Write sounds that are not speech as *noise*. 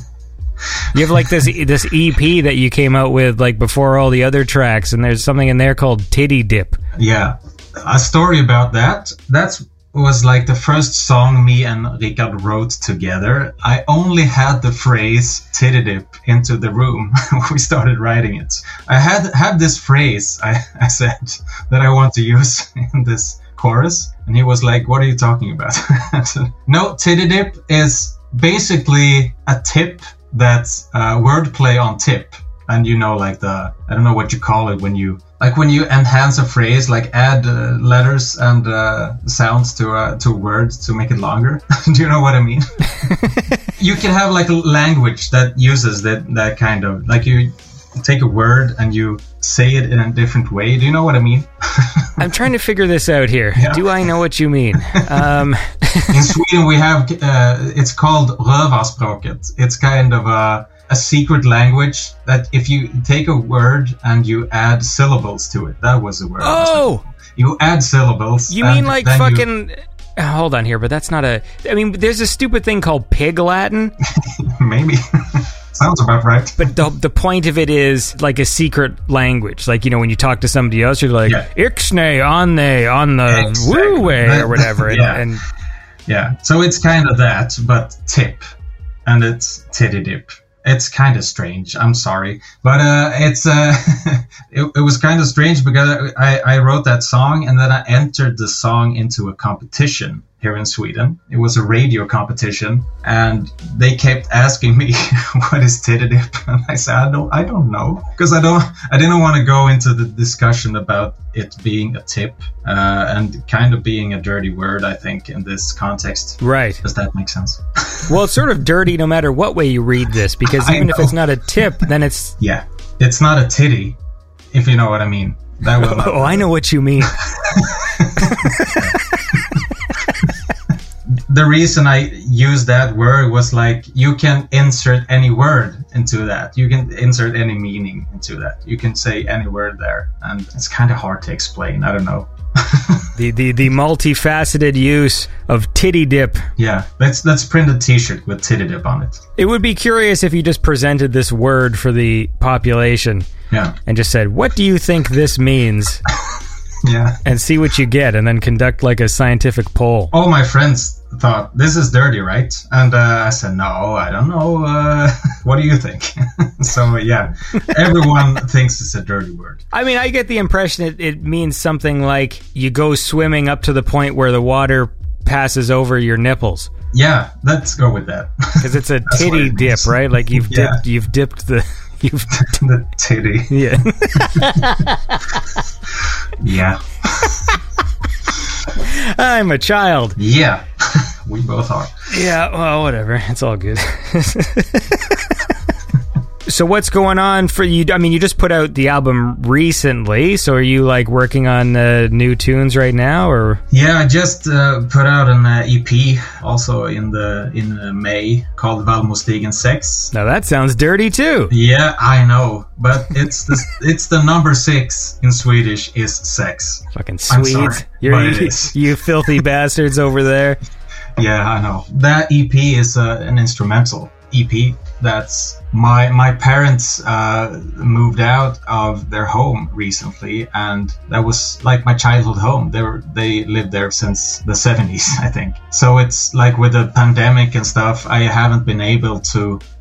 you have like this this EP that you came out with like before all the other tracks, and there's something in there called Titty Dip. Yeah, a story about that. That was like the first song me and Ricard wrote together. I only had the phrase "titty dip" into the room *laughs* we started writing it. I had had this phrase I, I said that I want to use *laughs* in this chorus, and he was like, "What are you talking about?" *laughs* No, titty dip is basically a tip that's uh, wordplay on tip and you know like the i don't know what you call it when you like when you enhance a phrase like add uh, letters and uh, sounds to a to words to make it longer do you know what i mean you can have like a language that uses that that kind of like you take a word and you say it in a different way do you know what i mean *laughs* I'm trying to figure this out here. Yeah. Do I know what you mean? Um, *laughs* in Sweden we have uh, it's called rövarspråket. It's kind of a, a secret language that if you take a word and you add syllables to it, that was the word. Oh! you add syllables. you mean like you- fucking? Uh, Hold on here, but that's not a. I mean, there's a stupid thing called pig Latin, *laughs* maybe *laughs* sounds about right. but the the point of it is like a secret language. Like you know, when you talk to somebody else, you're like Yeah. ixnay on they on the Exactly. woo way or whatever, and, Yeah. and Yeah, so it's kind of that, but tip, and it's titty dip. It's kind of strange. I'm sorry, but uh, it's uh, *laughs* it, it was kind of strange because I, I wrote that song and then I entered the song into a competition here in Sweden. It was a radio competition, and they kept asking me *laughs* what is Tittadip?" *laughs* and I said I don't I don't know because I don't I didn't want to go into the discussion about it being a tip uh, and kind of being a dirty word. I think in this context. right. Does that make sense? *laughs* Well, it's sort of dirty no matter what way you read this, because even if it's not a tip, then it's. yeah. It's not a titty, if you know what I mean. That will. Oh, I know what you mean. The reason I used that word was like you can insert any word into that. You can insert any meaning into that. You can say any word there, and it's kind of hard to explain. I don't know. *laughs* The, the the multifaceted use of titty dip. Yeah, let's let's print a T-shirt with titty dip on it. It would be curious if you just presented this word for the population Yeah, and just said, "What do you think this means?" *laughs* yeah. and see what you get, and then conduct like a scientific poll. All my friends thought this is dirty, right? And uh, I said, no, I don't know. Uh, *laughs* what do you think? *laughs* so yeah, everyone *laughs* thinks it's a dirty word. I mean, I get the impression it, it means something like you go swimming up to the point where the water passes over your nipples Yeah, let's go with that. because it's a titty it dip, means. right? Like you've Yeah. dipped, you've dipped the, you've dipped the titty. yeah. Yeah, *laughs* I'm a child. yeah. *laughs* we both are. Yeah, well, whatever. It's all good. *laughs* so what's going on for you? I mean, you just put out the album recently, so are you like working on uh, new tunes right now, or Yeah, I just uh, put out an uh, EP also in the in uh, May called Valmostigen Sex. now that sounds dirty too. Yeah, I know, but it's the *laughs* it's the number six in Swedish is sex. Fucking I'm sweet. sorry, You're, but it is. *laughs* you filthy *laughs* bastards over there. Yeah, I know. That EP is uh, an instrumental EP. That's my my parents uh, moved out of their home recently, and that was like my childhood home. They were they lived there since the seventies, I think. So it's like with the pandemic and stuff, I haven't been able to